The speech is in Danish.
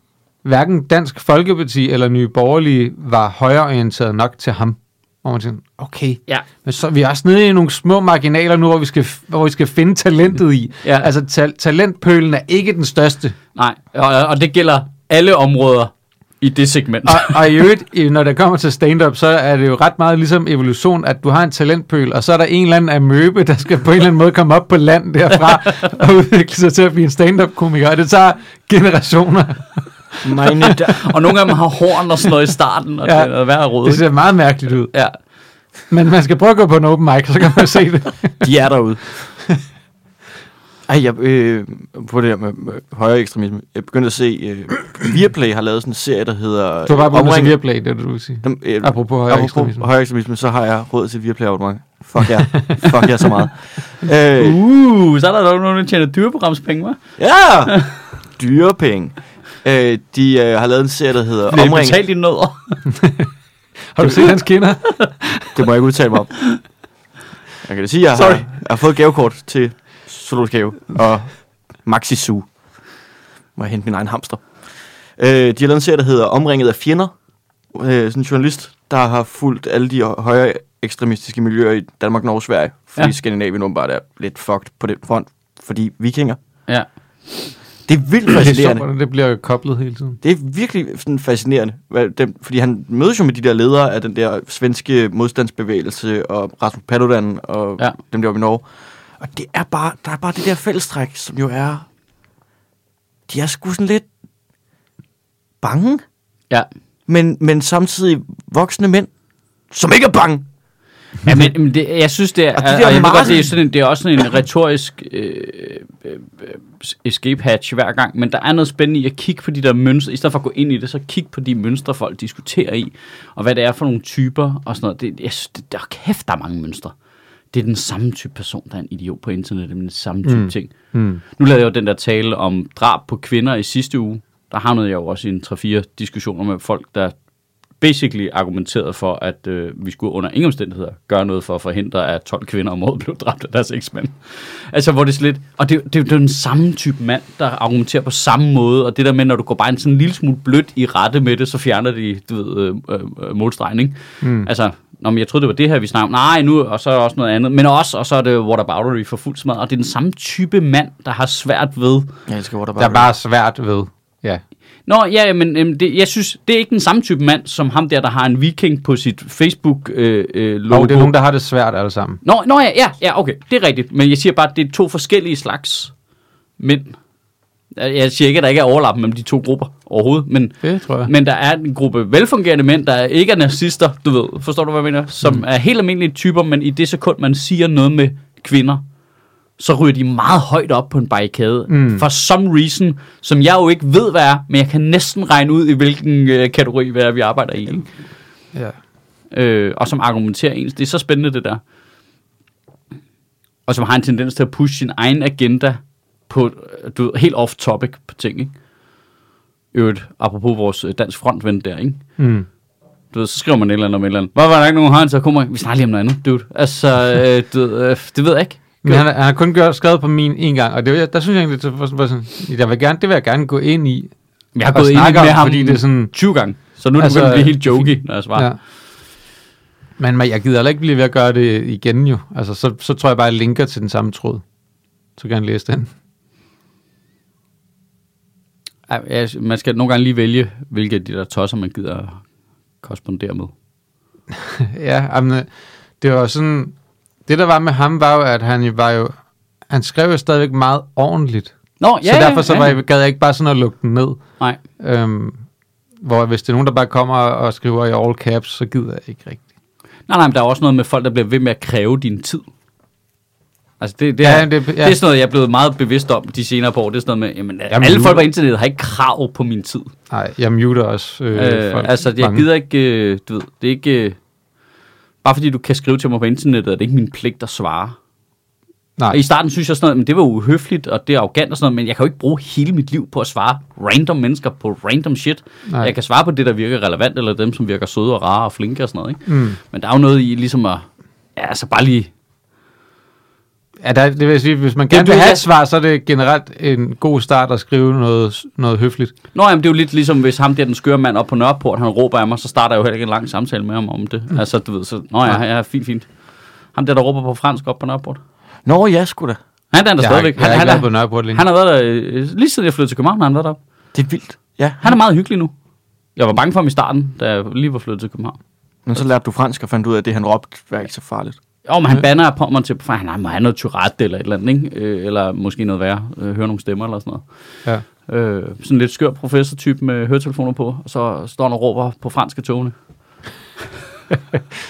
hverken Dansk Folkeparti eller Nye Borgerlige var højreorienteret nok til ham. Hvor man tænkte, okay, Ja. men så er vi også nede i nogle små marginaler nu, hvor vi skal, hvor vi skal finde talentet i. Ja. Altså, ta- talentpølen er ikke den største. Nej, og, og det gælder alle områder i det segment. Og, og i øvrigt, i- når det kommer til stand-up, så er det jo ret meget ligesom evolution, at du har en talentpøl, og så er der en eller anden amøbe, der skal på en eller anden måde komme op på land derfra, og udvikle sig til at blive en stand-up-komiker, og det tager generationer. Mine og nogle af dem har horn og sådan noget i starten, og ja. Ja. det er noget værd at rode. Det ser meget mærkeligt ud. Ja. Men man skal prøve at gå på en open mic, så kan man se det. De er derude. Ej, jeg, øh, på det der med, med højere ekstremisme, jeg begyndte at se, øh, Viaplay har lavet sådan en serie, der hedder... Du har bare begyndt at se Omring- Viaplay, det er det, du vil sige. Dem, øh, Apropos højere ekstremisme. højere ekstremisme, så har jeg råd til Viaplay abonnement. Fuck jer. Fuck jer så meget. Øh, Uh, så er der dog nogen, der tjener dyreprogramspenge, hva'? ja! Dyre penge. Øh, de øh, har lavet en serie, der hedder Omring. Omring. Betal dine nødder. Har du set hans kinder? Det må jeg ikke udtale mig om. Jeg kan da sige, at jeg, har, Sorry. jeg har fået gavekort til Zoologisk Have og Maxi Zoo. Må jeg hente min egen hamster. Øh, de har lavet en serie, der hedder Omringet af fjender. Øh, sådan en journalist, der har fulgt alle de højere ekstremistiske miljøer i Danmark, Norge og Sverige. Fordi Ja. ja. Skandinavien åbenbart er lidt fucked på den front. Fordi vikinger. Ja. Det er vildt Det, er sjovt, fascinerende. hvordan det bliver koblet hele tiden. Det er virkelig sådan fascinerende, hvad dem, fordi han mødes jo med de der ledere af den der svenske modstandsbevægelse, og Rasmus Paludan, og Ja. ja. dem der oppe i Norge. Og det er bare, der er bare det der fællestræk, som jo er, de er sgu sådan lidt bange, Ja. men, men samtidig voksne mænd, som ikke er bange. Ja, men, men det, jeg synes, det er, og, Og de og der jeg ved godt, mareridt- det er, sådan, en- det er også sådan en retorisk øh, øh, øh, escape hatch hver gang, men der er noget spændende i at kigge på de der mønstre, i stedet for at gå ind i det, så kig på de mønstre, folk diskuterer i, og hvad det er for nogle typer og sådan noget. Det, jeg synes, det, der er kæft, der er mange mønstre. Det er den samme type person, der er en idiot på internettet, men den samme type mm. ting. Mm. Nu lavede jeg jo den der tale om drab på kvinder i sidste uge. Der havnede jeg jo også i en 3-4 diskussioner med folk, der basically argumenterede for, at øh, vi skulle under ingen omstændigheder gøre noget for at forhindre, at 12 kvinder om året blev dræbt af deres eksmand. Altså, hvor det er sådan lidt... Og det, det, det er jo den samme type mand, der argumenterer på samme måde, og det der med, når du går bare en sådan lille smule blødt i rette med det, så fjerner de, du ved, øh, øh, øh, målstregen, ikke? Mm. Altså, Nå, men jeg troede, det var det her, vi snakkede om. Nej, nu, og så er der også noget andet. Men også, og så er det whataboutery for fuld smad. Og det er den samme type mand, der har svært ved... Jeg elsker Der er bare svært ved. Ja. Nå, ja, men øhm, det, jeg synes, det er ikke den samme type mand, som ham der, der har en viking på sit Facebook-logo. Øh, øh, Og logo. det er nogen, der har det svært alle sammen. Nå, nå ja, ja, ja, okay, det er rigtigt. Men jeg siger bare, at det er to forskellige slags mænd. Jeg jeg siger ikke, at der ikke er overlap mellem de to grupper overhovedet, men, Det tror jeg. men der er en gruppe velfungerende mænd, der ikke er nazister, du ved, forstår du, hvad jeg mener? Som mm. er helt almindelige typer, men i det sekund, man siger noget med kvinder, så ryger de meget højt op på en barrikade. Mm. For some reason, som jeg jo ikke ved, hvad er, men jeg kan næsten regne ud, i hvilken øh, kategori hvad er, vi arbejder i. ikke? Ja. Øh, og som argumenterer ens. Det er så spændende, det der. og som har en tendens til at pushe sin egen agenda på, du ved, helt off-topic på ting, ikke? I Øvrigt, apropos vores øh, dansk frontven der, ikke? Mm. Du ved, så skriver man et eller andet om et eller andet. Hvorfor er der ikke nogen hånd, så kommer jeg, vi snakker lige om noget andet, dude. Altså, øh, du, ved, øh, det ved jeg ikke. Men han, han har kun gjort, skrevet på min en gang, og det, var- der synes jeg egentlig, det var sådan- var sådan, jeg vil gerne, det vil jeg gerne gå ind i. Jeg har og gået ind snakke om, med ham fordi det er sådan, 20 gange, så nu er det Altså, begyndt at blive øh, helt jokey, når jeg svarer. Ja. Men man, jeg gider heller ikke blive ved at gøre det igen jo. Altså, så, så tror jeg bare, jeg linker til den samme tråd. Så kan jeg læse den. Ej, jeg- Man skal nogle gange lige vælge, hvilke af de der tosser, man gider korrespondere med. ja, amen, øh, det var sådan... Det, der var med ham, var jo, at han jo var jo... Han skrev jo stadigvæk meget ordentligt. Nå, så derfor så var jeg, gad jeg ikke bare sådan at lukke den ned. Nej, Øhm, hvor hvis det er nogen, der bare kommer og skriver i all caps, så gider jeg ikke rigtigt. nej, nej, men der er også noget med folk, der bliver ved med at kræve din tid. Altså, det, det, Ja, har- det- ja. det er sådan noget, jeg er blevet meget bevidst om de senere på år. Det er sådan noget med, jamen, jamen Jamen, alle nu- folk på internettet har ikke krav på min tid. Nej, jeg muter også øh, Øh, folk. altså, jeg mange. gider ikke, øh, du ved, det er ikke... Øh, bare fordi du kan skrive til mig på internettet, er det ikke min pligt at svare. Nej, Og i starten synes jeg sådan noget, men det var uhøfligt, og det er arrogant og sådan noget, men jeg kan jo ikke bruge hele mit liv på at svare random mennesker på random shit. Nej. Nej. Jeg kan svare på det, der virker relevant, eller dem, som virker søde og rare og flinke og sådan noget. Ikke? Mm. Men der er jo noget i ligesom at... Ja, altså bare lige... ja, der, det vil sige, hvis man Jamen, gerne du vil ved, have jeg- et svar, så er det generelt en god start at skrive noget, noget høfligt. Nå, jamen, det er jo lidt ligesom, hvis ham der, den skøre mand op på Nørreport, han råber af mig, så starter jeg jo heller ikke en lang samtale med ham om det. Mm. Altså, du ved, så... Nå ja, ja, fint, fint. Ham der, der råber på fransk op på Nørreport. Nå, ja, sgu da. Han der, er der jeg har, stadigvæk. ikke- jeg har han, ikke han, været på er- Nørreport længe. han har været der... øh, Lige siden jeg flyttede til København, har han været der. Det er vildt. Ja. Han er Mm. meget hyggelig nu. Jeg var bange for ham i starten, da jeg lige var flyttet til København. Men så lærte du fransk og fandt ud af, at det, han råbte, var ikke så farligt. Jo, men Mm. han banner på mig til, for han har- må have noget Tourette eller et eller andet, ikke? Øh, eller måske noget værre, øh, høre nogle stemmer eller sådan noget. Ja. Øh, sådan en lidt skør professor-type med høretelefoner på, og så står han og råber på franske togene.